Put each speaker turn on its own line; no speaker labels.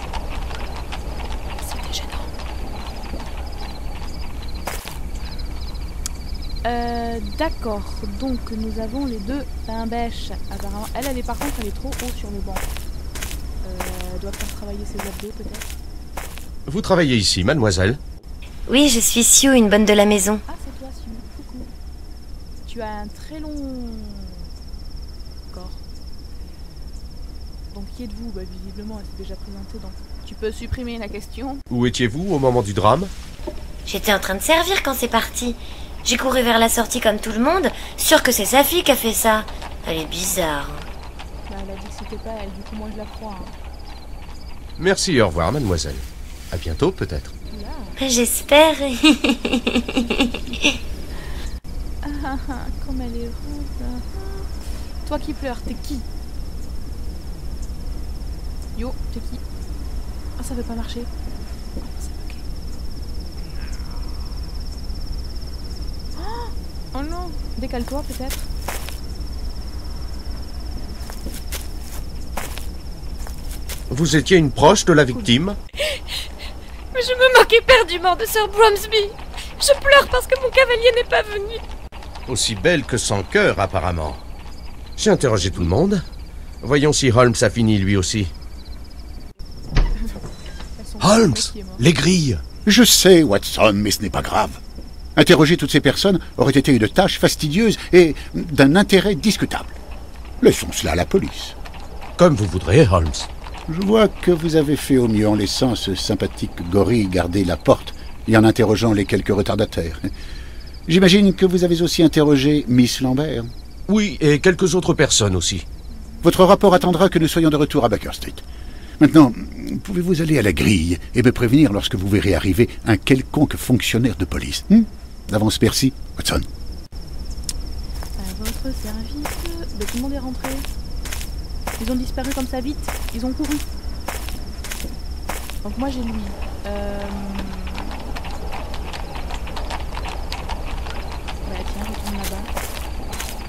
C'était gênant. Euh, d'accord. Donc nous avons les deux pain bêche. Apparemment, elle, elle est par contre, elle est trop haut sur le banc. Euh, elle doit faire travailler ses abdos peut-être.
Vous travaillez ici, mademoiselle
Oui, je suis Sue, une bonne de la maison.
Ah, c'est toi, Sue. Coucou. Tu as un très long corps. qui êtes-vous? Bah, visiblement, elle s'est déjà présentée, donc tu peux supprimer la question.
Où étiez-vous au moment du drame?
J'étais en train de servir quand c'est parti. J'ai couru vers la sortie comme tout le monde, sûr que c'est sa fille qui a fait ça. Elle est bizarre.
Bah, elle a dit que c'était pas elle, du coup, moi je la crois. hein.
Merci, au revoir, mademoiselle. À bientôt, peut-être.
J'espère.
Ah ah comme elle est ah. Toi qui pleures, t'es qui Yo, t'es qui Ah, ça veut pas marcher. C'est. Oh, oh non, décale-toi peut-être.
Vous étiez une proche de la victime
Mais je me moque éperdument de Sir Bromsby. Je pleure parce que mon cavalier n'est pas venu.
Aussi belle que sans cœur, apparemment. J'ai interrogé tout le monde. Voyons si Holmes a fini lui aussi. Holmes Les grilles
Je sais, Watson, mais ce n'est pas grave. Interroger toutes ces personnes aurait été une tâche fastidieuse et d'un intérêt discutable. Laissons cela à la police.
Comme vous voudrez, Holmes.
Je vois que vous avez fait au mieux en laissant ce sympathique gorille garder la porte et en interrogeant les quelques retardataires. J'imagine que vous avez aussi interrogé Miss Lambert.
Oui, et quelques autres personnes aussi.
Votre rapport attendra que nous soyons de retour à Baker Street. Maintenant, pouvez-vous aller à la grille et me prévenir lorsque vous verrez arriver un quelconque fonctionnaire de police? Hmm? D'avance, merci, Watson.
À votre service. Tout le monde est rentré. Ils ont disparu comme ça vite. Ils ont couru. Donc moi j'ai lui. Euh... Bah tiens, retourne là-bas.